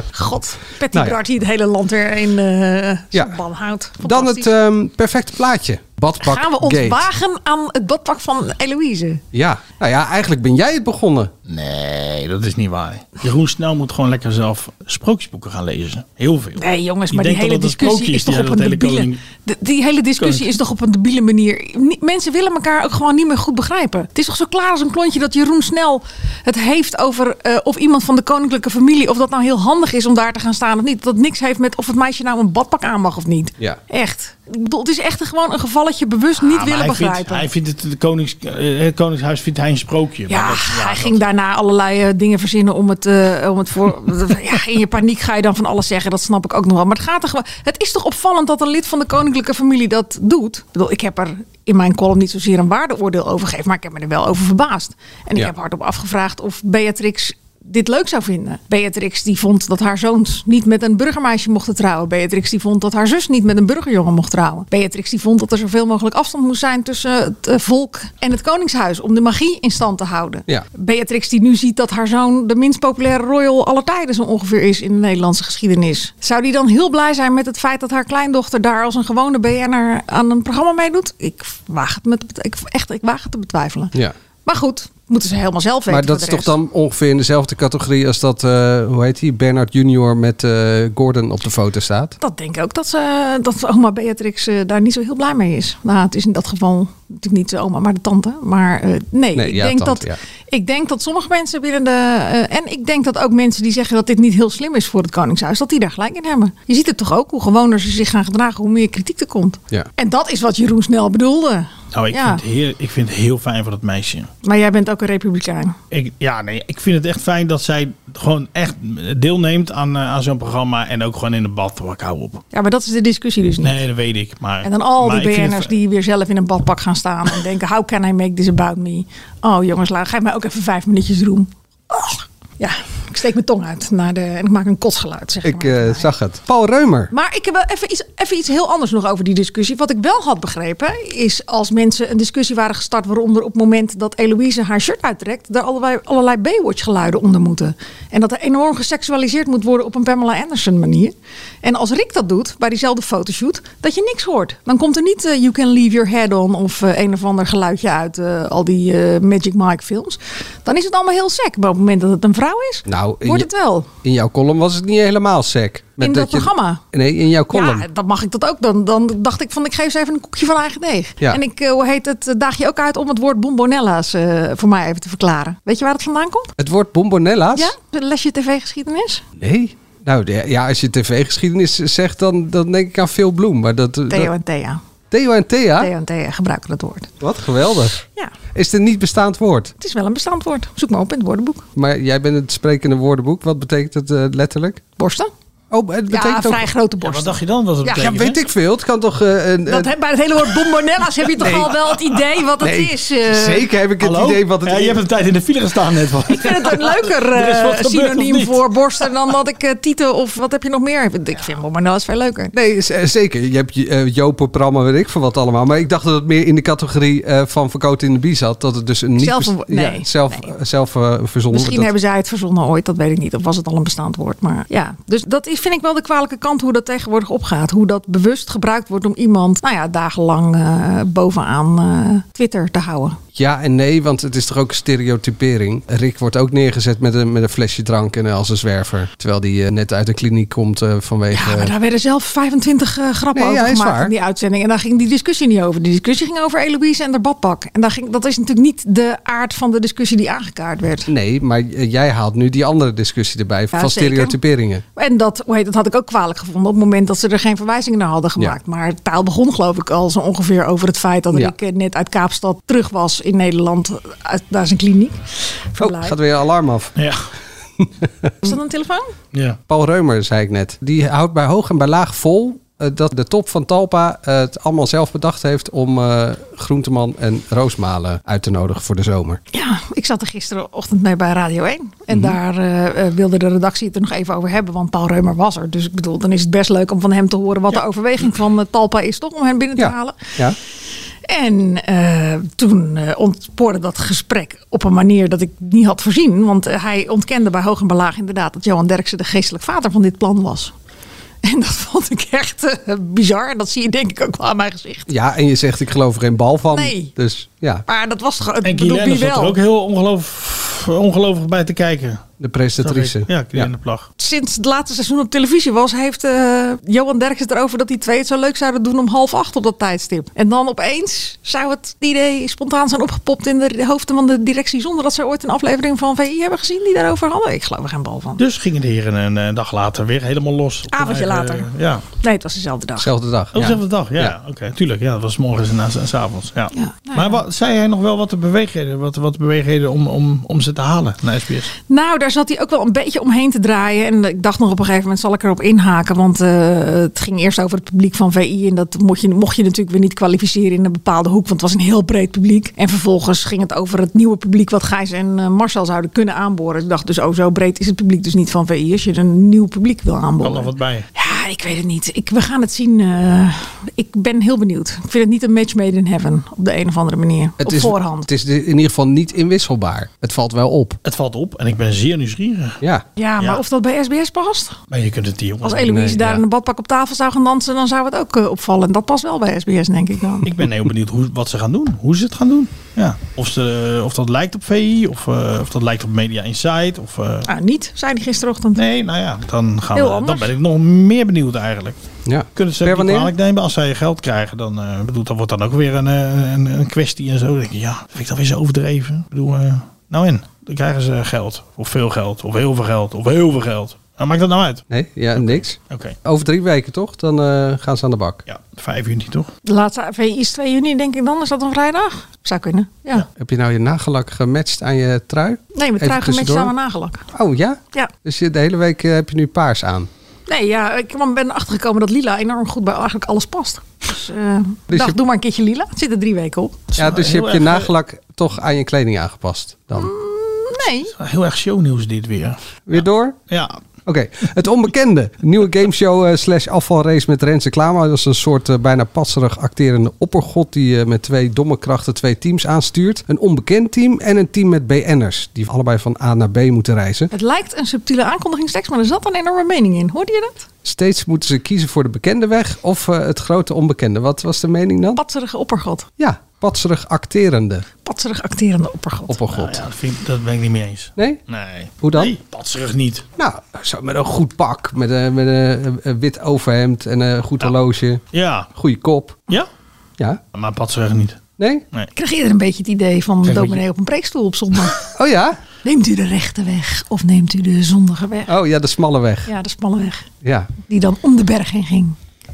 God, Patty Nou ja. Bart die het hele land weer in eh Ja. zijn ban houdt. Dan het eh, ehm, perfecte plaatje. Badpak Gaan we ons Gate. wagen aan het badpak van Eloïse? Ja, nou ja, eigenlijk ben jij het begonnen. Nee, dat is niet waar. Jeroen Snel moet gewoon lekker zelf sprookjesboeken gaan lezen. Heel veel. Nee jongens, Die maar die denkt hele dat het een discussie sprookje is is, die toch op hele een hele debiele... koning- De- Die hele discussie Koning. is toch op een debiele manier... Ni- Mensen willen elkaar ook gewoon niet meer goed begrijpen. Het is toch zo klaar als een klontje dat Jeroen Snel het heeft over... eh, of iemand van de koninklijke familie, of dat nou heel handig is om daar te gaan staan of niet. Dat het niks heeft met of het meisje nou een badpak aan mag of niet. Ja. Echt. Ik bedoel, het is echt gewoon een gevalletje bewust niet Ah, maar willen hij begrijpen. Vindt, hij vindt het, de konings, eh, het Koningshuis vindt hij een sprookje. Ja, Maar dat- hij ging daarna allerlei eh, dingen verzinnen om het, eh, om het voor. ja, in je paniek ga je dan van alles zeggen, dat snap ik ook nog wel. Maar het gaat er gewoon. Het is toch opvallend dat een lid van de koninklijke familie dat doet? Ik bedoel, ik heb er in mijn column niet zozeer een waardeoordeel over gegeven, maar ik heb me er wel over verbaasd. En Ja. ik heb hardop afgevraagd of Beatrix dit leuk zou vinden. Beatrix die vond dat haar zoons niet met een burgermeisje mochten trouwen. Beatrix die vond dat haar zus niet met een burgerjongen mocht trouwen. Beatrix die vond dat er zoveel mogelijk afstand moest zijn tussen het eh, volk en het koningshuis om de magie in stand te houden. Ja. Beatrix die nu ziet dat haar zoon de minst populaire royal aller tijden zo ongeveer is in de Nederlandse geschiedenis. Zou die dan heel blij zijn met het feit dat haar kleindochter daar als een gewone BN'er aan een programma meedoet? Ik waag het, met, ik, echt, ik waag het te betwijfelen. Ja. Maar goed, moeten ze helemaal zelf weten. Maar dat is voor toch de rest. dan ongeveer in dezelfde categorie als dat, eh, hoe heet hij, Bernard Junior met eh, Gordon op de foto staat? Dat denk ik ook dat, ze, dat oma Beatrix eh, daar niet zo heel blij mee is. Nou, het is in dat geval natuurlijk niet de oma, maar de tante. Maar eh, nee, Nee, ik, ja, denk tante, dat, ja. ik denk dat sommige mensen binnen de. eh, en ik denk dat ook mensen die zeggen dat dit niet heel slim is voor het Koningshuis, dat die daar gelijk in hebben. Je ziet het toch ook, hoe gewoner ze zich gaan gedragen, hoe meer kritiek er komt. Ja. En dat is wat Jeroen snel bedoelde. Nou, ik, Ja. vind het heel, ik vind het heel fijn voor dat meisje. Maar jij bent ook een republikein. Ik, ja, nee, ik vind het echt fijn dat zij gewoon echt deelneemt aan, eh, aan zo'n programma. En ook gewoon in de bad. Ik hou op. Ja, maar dat is de discussie dus niet. Nee, dat weet ik. Maar, En dan al die maar ik vind het BN'ers die weer zelf in een badpak gaan staan en denken: How can I make this about me? Oh jongens, laat, geef mij ook even vijf minuutjes roem. Oh, ja, Ik steek mijn tong uit naar de, en ik maak een kotsgeluid. Zeg. Ik eh, zag het. Paul Reumer. Maar ik heb wel even iets, even iets heel anders nog over die discussie. Wat ik wel had begrepen is als mensen een discussie waren gestart... waarom er op het moment dat Eloïse haar shirt uittrekt... er allerlei, allerlei Baywatch geluiden onder moeten. En dat er enorm geseksualiseerd moet worden op een Pamela Anderson manier. En als Rick dat doet, bij diezelfde fotoshoot, dat je niks hoort. Dan komt er niet eh, You Can Leave Your Head On... of eh, een of ander geluidje uit eh, al die eh, Magic Mike films. Dan is het allemaal heel sec. Maar op het moment dat het een vrouw is, Nou, in, wordt je- het wel. in jouw column was het niet helemaal sec. Met In dat je- programma? Nee, in jouw column. Ja, dan mag ik dat ook. Dan, dan dacht ik van, ik geef ze even een koekje van eigen deeg. Ja. En ik, eh, hoe heet het, eh, daag je ook uit om het woord bombonella's eh, voor mij even te verklaren. Weet je waar het vandaan komt? Het woord bombonella's? Ja? Een lesje tv-geschiedenis? Nee. Nou de- ja, als je tv-geschiedenis zegt, dan, dan denk ik aan Phil Bloem. Maar dat, Theo dat- en Thea. Theo en Thea? Theo en Thea gebruiken dat woord. Wat geweldig. Ja. Is het een niet bestaand woord? Het is wel een bestaand woord. Zoek maar op in het woordenboek. Maar jij bent het sprekende woordenboek. Wat betekent het eh, letterlijk? Borsten? Oh, het ja, betekent ook- vrij grote borsten. wat dacht je dan? Wat het Ja. Ja, betekent? weet ik veel. Het kan toch... eh, een, Dat, een- heb- bij het hele woord bombonella's heb je toch Nee. al wel het idee wat het Nee, is. eh. Zeker heb ik het Hallo? idee wat het ja, je hebt een tijd in de file gestaan net. Wat. Ik vind het een leuker Er is eh, wat gebeurd, of synoniem niet? voor borsten dan dat ik eh, tieten of wat heb je nog meer? Ik vind bombonella's veel leuker. Nee, z- eh, zeker. Je hebt eh Jopen, Prammen, weet ik veel wat allemaal. Maar ik dacht dat het meer in de categorie eh, van verkoot in de bie zat. Dat het dus een niet... Zelf een best- wo- ja, nee, zelf, zelf eh, verzonnen. Misschien dat- hebben zij het verzonnen ooit, dat weet ik niet. Of was het al een bestaand woord. Maar ja, dus dat is, vind ik wel de kwalijke kant hoe dat tegenwoordig opgaat. Hoe dat bewust gebruikt wordt om iemand, nou ja, dagenlang eh, bovenaan eh, Twitter te houden. Ja en nee, want het is toch ook een stereotypering. Rick wordt ook neergezet met een, met een flesje drank en eh, als een zwerver. Terwijl die eh, net uit de kliniek komt eh, vanwege... Maar daar werden zelf 25 eh, grappen Nee, ja, over is gemaakt waar. in die uitzending. En daar ging die discussie niet over. Die discussie ging over Eloïse en haar badpak. En daar ging, dat is natuurlijk niet de aard van de discussie die aangekaart werd. Nee, maar eh, jij haalt nu die andere discussie erbij van zeker. stereotyperingen. En dat, hoe heet, dat had ik ook kwalijk gevonden op het moment dat ze er geen verwijzingen naar hadden gemaakt. Maar taal begon geloof ik al zo ongeveer over het feit dat Ja. ik eh, net uit Kaapstad terug was in Nederland. Uit, daar is een kliniek. Oh, Verblijf. gaat weer een alarm af. Ja. Is dat een telefoon? ja. Paul Reumer, zei ik net, die houdt bij hoog en bij laag vol eh, dat de top van Talpa eh, het allemaal zelf bedacht heeft om eh, Groenteman en Roosmalen uit te nodigen voor de zomer. Ja, ik zat er gisterenochtend mee bij Radio 1. En Mhm. daar eh, eh, wilde de redactie het er nog even over hebben. Want Paul Reumer was er. Dus ik bedoel, dan is het best leuk om van hem te horen wat de overweging van eh, Talpa is toch om hem binnen te halen. Ja. En eh, toen eh, ontspoorde dat gesprek op een manier dat ik niet had voorzien. Want eh, hij ontkende bij hoog en belaag inderdaad dat Johan Derksen de geestelijk vader van dit plan was. En dat vond ik echt eh, bizar. En dat zie je denk ik ook wel aan mijn gezicht. Ja, en je zegt ik geloof er geen bal van. Nee. Dus ja, Maar dat was toch... En ik bedoel, Guilaine wie zat er wel? ook heel ongeloof, ongelooflijk bij te kijken. de presentatrice. Zag ik. Ja, Guilaine Plag. Sinds het laatste seizoen op televisie was, heeft eh, Johan Derksen het erover dat die twee het zo leuk zouden doen om half acht op dat tijdstip. En dan opeens zou het idee spontaan zijn opgepopt in de hoofden van de directie, zonder dat ze ooit een aflevering van VI hebben gezien die daarover hadden. Ik geloof er geen bal van. Dus gingen de heren een eh, dag later weer helemaal los. Op hun Avondje eigen- later. Ja. Nee, het was dezelfde dag. Zelfde dag. Op dezelfde dag, ja. Ja. Oké, tuurlijk. Ja, dat was morgens en naast- en s avonds. Ja. nou maar wat, zei hij nog wel wat de beweegreden, wat, wat de beweegreden om, om, om ze te halen naar SBS? Nou, daar zat hij ook wel een beetje omheen te draaien. En ik dacht nog op een gegeven moment zal ik erop inhaken. Want eh, het ging eerst over het publiek van VI. En dat mocht je, mocht je natuurlijk weer niet kwalificeren in een bepaalde hoek. Want het was een heel breed publiek. En vervolgens ging het over het nieuwe publiek wat Gijs en eh, Marcel zouden kunnen aanboren. Ik dacht dus, oh zo breed is het publiek dus niet van VI. Als je een nieuw publiek wil Kan nog aanboren. wat bij. Ja, ik weet het niet. Ik, we gaan het zien. eh. ik ben heel benieuwd. Ik vind het niet een match made in heaven. Op de een of andere manier. Het op is, voorhand. het is in ieder geval niet inwisselbaar. Het valt wel op. Het valt op en ik ben zeer nieuwsgierig. Ja. Ja, maar Ja. of dat bij SBS past? Maar je kunt het die jongen. Als Eloise Nee, daar ja. in een badpak op tafel zou gaan dansen, dan zou het ook eh, opvallen. En dat past wel bij SBS, denk ik dan. Ik ben heel benieuwd hoe, wat ze gaan doen. Hoe ze het gaan doen. Ja. Of, ze, of dat lijkt op VI, of, eh, of dat lijkt op Media Insight. Of, eh, Ah, niet, zei hij gisterochtend. Nee, nou ja, dan, gaan Heel we, dan anders. ben ik nog meer benieuwd eigenlijk. Ja. Kunnen ze Per het niet wanneer? kwalijk nemen als zij geld krijgen? Dan, eh, ik bedoel, dat wordt dan ook weer een, eh, een, een kwestie en zo. Dan denk je, ja, vind ik dat weer zo overdreven? Ik bedoel, eh, nou en? Dan krijgen ze geld. Of veel geld. Of heel veel geld. Of heel veel geld. Nou, maakt dat nou uit? Nee, ja, niks. Oké. Over drie weken toch? Dan eh, gaan ze aan de bak. Ja, 5 juni toch? De laatste VI is 2 juni, denk ik dan. Is dat een vrijdag? Zou kunnen, ja. Heb je nou je nagelak gematcht aan je trui? Nee, Even met kruigen met tussendoor. samen nagelak. Oh ja? Ja. Dus je, de hele week eh, heb je nu paars aan. Nee, ja, ik kwam- ben achtergekomen dat lila enorm goed bij eigenlijk alles past. Dus, eh Dus dacht, je- doe maar een keertje lila. Het zit er drie weken op. Ja, dus je heel hebt je erg, eh, nagelak toch aan je kleding aangepast dan? Nee. Heel erg shownieuws dit weer. Weer door? Ja. Oké, het onbekende. Een Nieuwe gameshow eh, slash afvalrace met Renze Klama. Dat is een soort eh, bijna patserig acterende oppergod die eh, met twee domme krachten twee teams aanstuurt. Een onbekend team en een team met BN'ers die allebei van A naar B moeten reizen. Het lijkt een subtiele aankondigingstekst, maar er zat een enorme mening in. Hoorde je dat? Steeds moeten ze kiezen voor de bekende weg of eh, het grote onbekende. Wat was de mening dan? Patserige oppergod. Ja, patserig acterende Patserig acterende oppergod. oppergod. nou Ja, dat, vind ik- dat ben ik niet mee eens. Nee? Nee. Hoe dan? Nee, patserig niet. Nou, zo met een goed pak, met een, met een, een wit overhemd en een goed horloge. Ja. Goede kop. Ja? Ja. Maar patserig niet. Nee? Nee. Ik kreeg eerder een beetje het idee van Kijk, dominee op een preekstoel op zondag. Oh ja? Neemt u de rechte weg of neemt u de zondige weg? Oh ja, de smalle weg. Ja, de smalle weg. Ja. Die dan om de berg heen ging.